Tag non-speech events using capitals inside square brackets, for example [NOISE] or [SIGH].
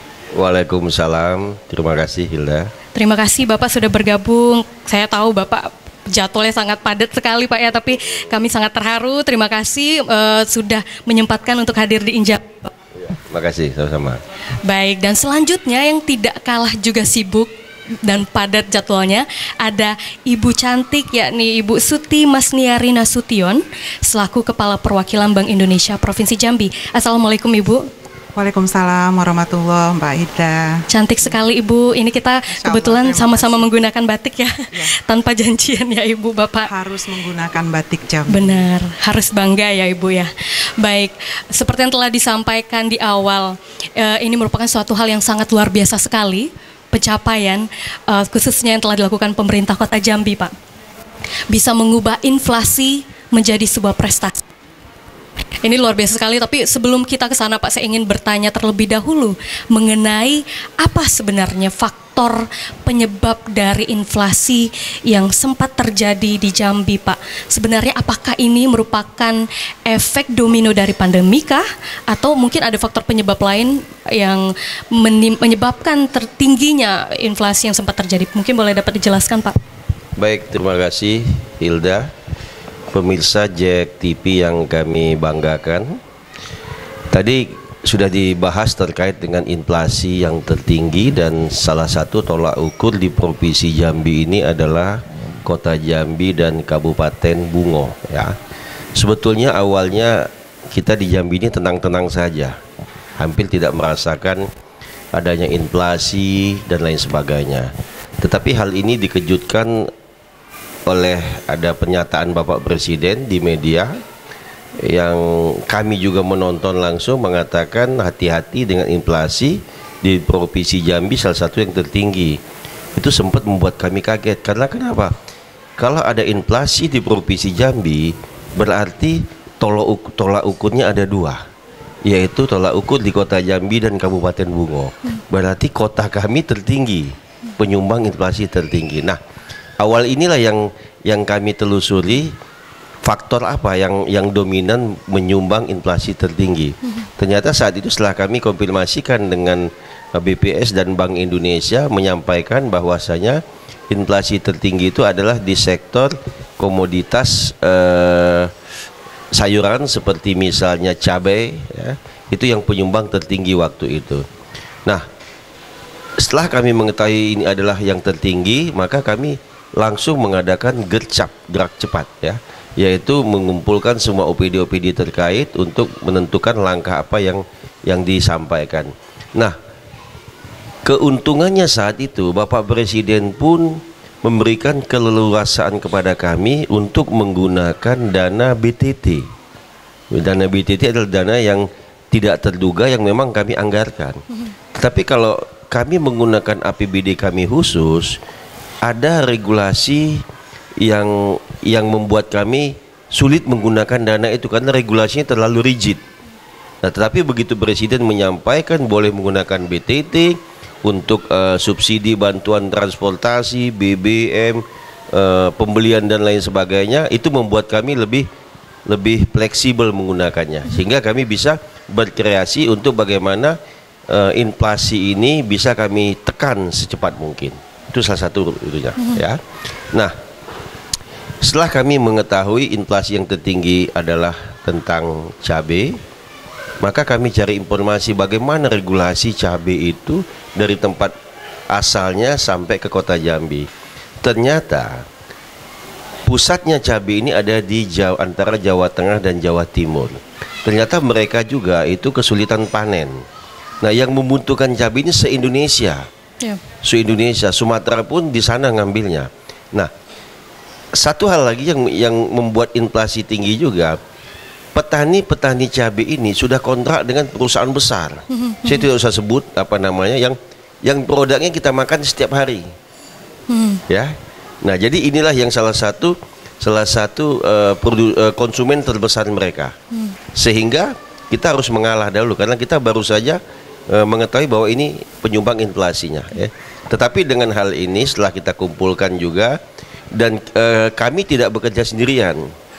Waalaikumsalam. Terima kasih Hilda. Terima kasih Bapak sudah bergabung. Saya tahu Bapak jadwalnya sangat padat sekali Pak ya, tapi kami sangat terharu. Terima kasih uh, sudah menyempatkan untuk hadir di Injab. Terima kasih sama-sama. Baik, dan selanjutnya yang tidak kalah juga sibuk dan padat jadwalnya ada Ibu cantik yakni Ibu Suti Masniari Nasution selaku Kepala Perwakilan Bank Indonesia Provinsi Jambi. Assalamualaikum Ibu. Waalaikumsalam warahmatullahi Mbak Ida. Cantik sekali Ibu. Ini kita kebetulan sama-sama menggunakan batik ya. ya. [LAUGHS] Tanpa janjian ya Ibu Bapak. Harus menggunakan batik Jambi. Benar, harus bangga ya Ibu ya. Baik, seperti yang telah disampaikan di awal, eh, ini merupakan suatu hal yang sangat luar biasa sekali pencapaian uh, khususnya yang telah dilakukan pemerintah Kota Jambi, Pak. Bisa mengubah inflasi menjadi sebuah prestasi. Ini luar biasa sekali, tapi sebelum kita ke sana Pak, saya ingin bertanya terlebih dahulu mengenai apa sebenarnya faktor penyebab dari inflasi yang sempat terjadi di Jambi, Pak? Sebenarnya apakah ini merupakan efek domino dari pandemi kah? Atau mungkin ada faktor penyebab lain yang menyebabkan tertingginya inflasi yang sempat terjadi? Mungkin boleh dapat dijelaskan, Pak? Baik, terima kasih Hilda. Pemirsa Jack TV yang kami banggakan. Tadi sudah dibahas terkait dengan inflasi yang tertinggi dan salah satu tolak ukur di provinsi Jambi ini adalah kota Jambi dan Kabupaten Bungo ya. Sebetulnya awalnya kita di Jambi ini tenang-tenang saja. Hampir tidak merasakan adanya inflasi dan lain sebagainya. Tetapi hal ini dikejutkan oleh ada pernyataan Bapak Presiden di media yang kami juga menonton langsung mengatakan hati-hati dengan inflasi di provinsi Jambi salah satu yang tertinggi. Itu sempat membuat kami kaget. Karena kenapa? Kalau ada inflasi di provinsi Jambi berarti tolak, tolak ukurnya ada dua yaitu tolak ukur di kota Jambi dan Kabupaten Bungo. Berarti kota kami tertinggi penyumbang inflasi tertinggi. Nah awal inilah yang yang kami telusuri faktor apa yang yang dominan menyumbang inflasi tertinggi. Ternyata saat itu setelah kami konfirmasikan dengan eh, BPS dan Bank Indonesia menyampaikan bahwasanya inflasi tertinggi itu adalah di sektor komoditas eh, sayuran seperti misalnya cabai ya, itu yang penyumbang tertinggi waktu itu. Nah, setelah kami mengetahui ini adalah yang tertinggi, maka kami langsung mengadakan gercap gerak cepat ya, yaitu mengumpulkan semua OPD-OPD terkait untuk menentukan langkah apa yang yang disampaikan. Nah, keuntungannya saat itu Bapak Presiden pun memberikan keleluasaan kepada kami untuk menggunakan dana BTT. Dana BTT adalah dana yang tidak terduga yang memang kami anggarkan. Tetapi kalau kami menggunakan APBD kami khusus, ada regulasi yang yang membuat kami sulit menggunakan dana itu karena regulasinya terlalu rigid. Nah, tetapi begitu presiden menyampaikan boleh menggunakan BTT untuk uh, subsidi bantuan transportasi, BBM, uh, pembelian dan lain sebagainya, itu membuat kami lebih lebih fleksibel menggunakannya sehingga kami bisa berkreasi untuk bagaimana uh, inflasi ini bisa kami tekan secepat mungkin. Itu salah satu itunya ya. Nah, setelah kami mengetahui inflasi yang tertinggi adalah tentang cabai, maka kami cari informasi bagaimana regulasi cabai itu dari tempat asalnya sampai ke kota Jambi. Ternyata pusatnya cabai ini ada di Jawa, antara Jawa Tengah dan Jawa Timur. Ternyata mereka juga itu kesulitan panen. Nah, yang membutuhkan cabai ini se-Indonesia. Yeah. Se-Indonesia, Sumatera pun di sana ngambilnya. Nah, satu hal lagi yang yang membuat inflasi tinggi juga petani-petani cabai ini sudah kontrak dengan perusahaan besar. Mm-hmm. Saya tidak usah sebut apa namanya yang yang produknya kita makan setiap hari. Hmm. Ya. Nah, jadi inilah yang salah satu salah satu uh, produ, uh, konsumen terbesar mereka. Hmm. Sehingga kita harus mengalah dahulu karena kita baru saja uh, mengetahui bahwa ini penyumbang inflasinya ya. Tetapi dengan hal ini setelah kita kumpulkan juga dan uh, kami tidak bekerja sendirian